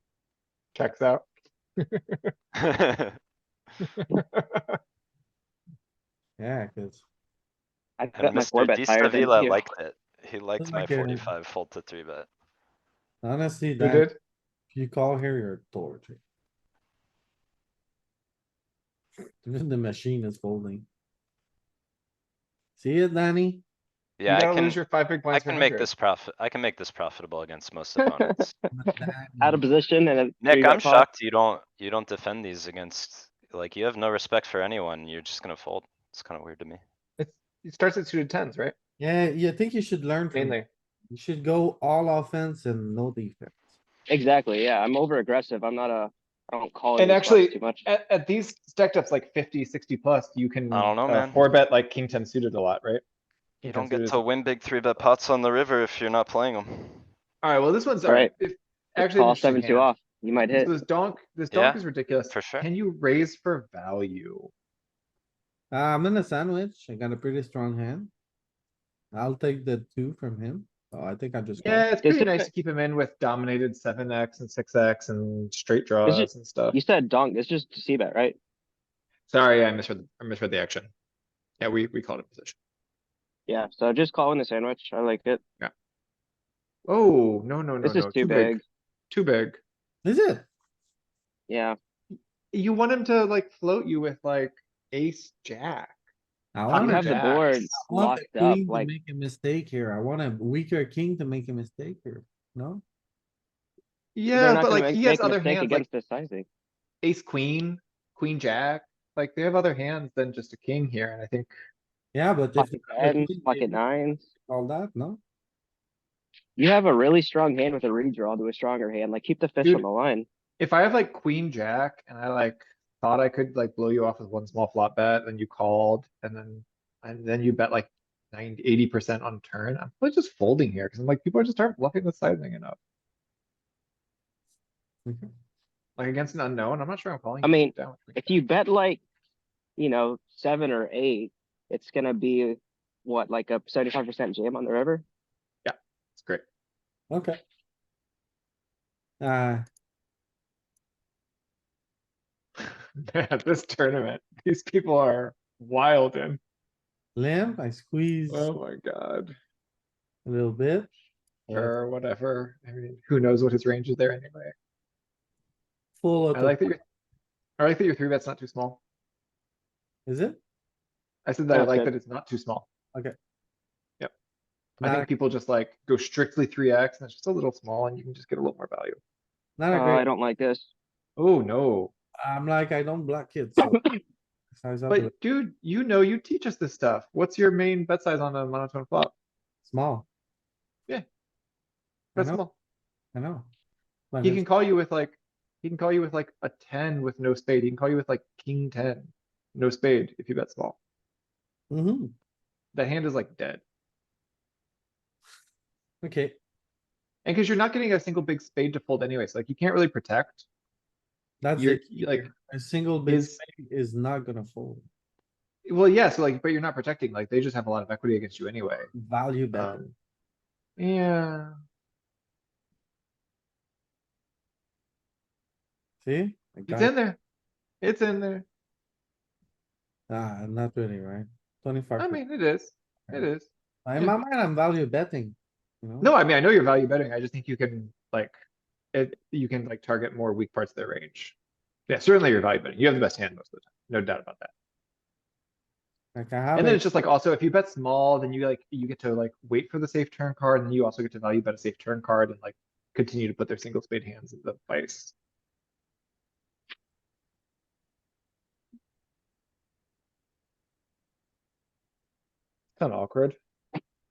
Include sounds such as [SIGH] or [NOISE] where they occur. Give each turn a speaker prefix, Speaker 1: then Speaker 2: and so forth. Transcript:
Speaker 1: Checks out.
Speaker 2: Yeah, cuz
Speaker 3: I bet
Speaker 4: And
Speaker 3: my four
Speaker 4: Mr. Di
Speaker 3: bet higher than
Speaker 4: Stavila
Speaker 3: you.
Speaker 4: liked it. He liked my
Speaker 2: like a-
Speaker 4: forty-five fold to three bet.
Speaker 2: honestly,
Speaker 1: You
Speaker 2: that,
Speaker 1: did?
Speaker 2: you call here, you're tortured. Even [LAUGHS] the machine is folding. See it,
Speaker 3: [LAUGHS]
Speaker 2: Danny?
Speaker 1: You
Speaker 4: Yeah, I
Speaker 1: gotta
Speaker 4: can,
Speaker 1: lose your five big
Speaker 4: I
Speaker 1: blinds.
Speaker 4: can make
Speaker 1: behind
Speaker 4: this profit, I can make this profitable against
Speaker 1: [LAUGHS]
Speaker 4: most opponents.
Speaker 3: [LAUGHS] Out of position and a three
Speaker 4: Nick,
Speaker 3: bet
Speaker 4: I'm
Speaker 3: pot.
Speaker 4: shocked you don't, you don't defend these against, like, you have no respect for anyone. You're just gonna fold. It's kinda weird to me.
Speaker 1: you. It starts at suited tens, right?
Speaker 2: Yeah, you think you should learn from,
Speaker 1: Mainly.
Speaker 2: you should go all offense and no defense.
Speaker 3: Exactly, yeah, I'm over aggressive, I'm not a, I don't call.
Speaker 1: And
Speaker 3: these
Speaker 1: actually-
Speaker 3: spots Too much.
Speaker 1: At, at these stacked ups like 50, 60 plus, you can.
Speaker 4: I don't know,
Speaker 1: uh,
Speaker 4: man.
Speaker 1: Four bet like king ten suited a lot, right?
Speaker 4: You
Speaker 1: King
Speaker 4: don't
Speaker 1: 10
Speaker 4: get
Speaker 1: suited.
Speaker 4: to win big three bet pots on the river if you're not playing them.
Speaker 1: Alright, well, this one's.
Speaker 3: All right.
Speaker 1: if- Actually. an
Speaker 3: Call
Speaker 1: interesting
Speaker 3: seven two
Speaker 1: hand.
Speaker 3: off, you might
Speaker 1: So
Speaker 3: hit.
Speaker 1: This donk, this donk
Speaker 4: Yeah,
Speaker 1: is ridiculous.
Speaker 4: for sure.
Speaker 1: Can you raise for value?
Speaker 2: Uh, I'm in a sandwich. I got a pretty strong hand. I'll take the two from him. Oh, I think I just. call.
Speaker 1: Yeah, it's
Speaker 3: Does
Speaker 1: pretty
Speaker 3: it-
Speaker 1: nice to keep him in with dominated seven X and six X and straight
Speaker 3: it-
Speaker 1: draws and stuff.
Speaker 3: You said donk, it's just C bet, right?
Speaker 1: Sorry, I misread, I misread the action. Yeah, we, we called it position.
Speaker 3: Yeah, so just call in the sandwich, I like it.
Speaker 1: Oh, no, no, no, no.
Speaker 3: This is too big,
Speaker 1: Too big.
Speaker 2: Is it?
Speaker 3: yeah.
Speaker 1: You want him to like float you with like ace, jack.
Speaker 2: I
Speaker 3: You
Speaker 1: I'm
Speaker 2: wanna,
Speaker 3: have
Speaker 2: I
Speaker 3: the
Speaker 1: jack.
Speaker 3: board
Speaker 2: want
Speaker 3: locked
Speaker 2: the
Speaker 3: up,
Speaker 2: queen to
Speaker 3: like,
Speaker 2: make a mistake here. I want a weaker king to make a mistake here, no?
Speaker 3: they're
Speaker 1: Yeah,
Speaker 3: not
Speaker 1: but
Speaker 3: gonna
Speaker 1: like
Speaker 3: make
Speaker 1: he
Speaker 3: make
Speaker 1: has
Speaker 3: a
Speaker 1: other hands,
Speaker 3: mistake
Speaker 1: like
Speaker 3: against this sizing.
Speaker 1: ace, queen, queen, jack. Like they have other hands than just a king here, and I think
Speaker 2: Yeah, but if.
Speaker 3: Pocket
Speaker 2: I
Speaker 3: tens,
Speaker 2: think
Speaker 3: pocket
Speaker 2: they
Speaker 3: nines.
Speaker 2: All that, no?
Speaker 3: You have a really strong hand with a redraw to a stronger hand, like keep the fish
Speaker 1: Dude.
Speaker 3: on the line.
Speaker 1: if I have like queen, jack, and I like thought I could like blow you off with one small flop bet, then you called, and then and then you bet like 90 80 percent on turn. I'm probably just folding here because I'm like people just aren't bluffing with sizing enough.
Speaker 2: Okay.
Speaker 1: Like against an unknown, I'm not sure I'm calling.
Speaker 3: I
Speaker 1: you
Speaker 3: mean,
Speaker 1: down with queen
Speaker 3: If
Speaker 1: jack.
Speaker 3: you bet like, you know, seven or eight, it's gonna be what, like a seventy-five percent jam on the river?
Speaker 1: it's great. [LAUGHS]
Speaker 2: Okay. Uh,
Speaker 1: Man, this tournament, these people are wild in.
Speaker 2: limp, I squeeze
Speaker 1: Oh
Speaker 2: a
Speaker 1: my god.
Speaker 2: little bit. Uh,
Speaker 1: Or whatever. I mean, who knows what his range is there anyway.
Speaker 2: Full
Speaker 1: I like that
Speaker 2: auto,
Speaker 1: your, I like that your three bet's not too small.
Speaker 2: is it?
Speaker 1: I said that I
Speaker 3: That's
Speaker 1: like
Speaker 3: good.
Speaker 1: that it's not too small.
Speaker 2: Okay.
Speaker 1: Yep. I think
Speaker 2: Back.
Speaker 1: people just like go strictly three X and it's just a little small and you can just get a little more value.
Speaker 2: Not a
Speaker 3: Oh, I
Speaker 2: great,
Speaker 3: don't like this.
Speaker 1: Oh, no.
Speaker 2: I'm like, I don't block
Speaker 1: [LAUGHS]
Speaker 2: it, so. Size up, a little
Speaker 1: But dude, you know, you teach us this stuff. What's your main bet size on a monotone flop?
Speaker 2: small.
Speaker 1: Yeah.
Speaker 2: I
Speaker 1: That's
Speaker 2: know,
Speaker 1: small.
Speaker 2: I know. But
Speaker 1: He
Speaker 2: it's-
Speaker 1: can call you with like, he can call you with like a ten with no spade. He can call you with like king ten, no spade if you bet small.
Speaker 2: Mhm,
Speaker 1: That hand is like dead.
Speaker 2: okay,
Speaker 1: And because you're not getting a single big spade to fold anyway, so like you can't really protect.
Speaker 2: that's
Speaker 1: You're
Speaker 2: it.
Speaker 1: you, like,
Speaker 2: A single big
Speaker 1: is,
Speaker 2: spade is not gonna fold.
Speaker 1: well, yeah, so like, but you're not protecting, like they just have a lot of equity against you anyway.
Speaker 2: Value bet.
Speaker 1: Um, Yeah,
Speaker 2: see? I got
Speaker 1: it's in there. It's in there.
Speaker 2: it. Ah, not really, right? Twenty-five.
Speaker 1: I mean, it is. It is.
Speaker 2: In my mind, I'm value betting, you know?
Speaker 1: No, I mean, I know you're value betting. I just think you can like, it, you can like target more weak parts of their range. Yeah, certainly you're value betting. You have the best hand most of the time. No doubt about that.
Speaker 2: Like I have.
Speaker 1: And then
Speaker 2: a-
Speaker 1: it's just like also if you bet small, then you like, you get to like wait for the safe turn card and then you also get to value bet a safe turn card and like continue to put their single spade hands in the vice. Kind of awkward.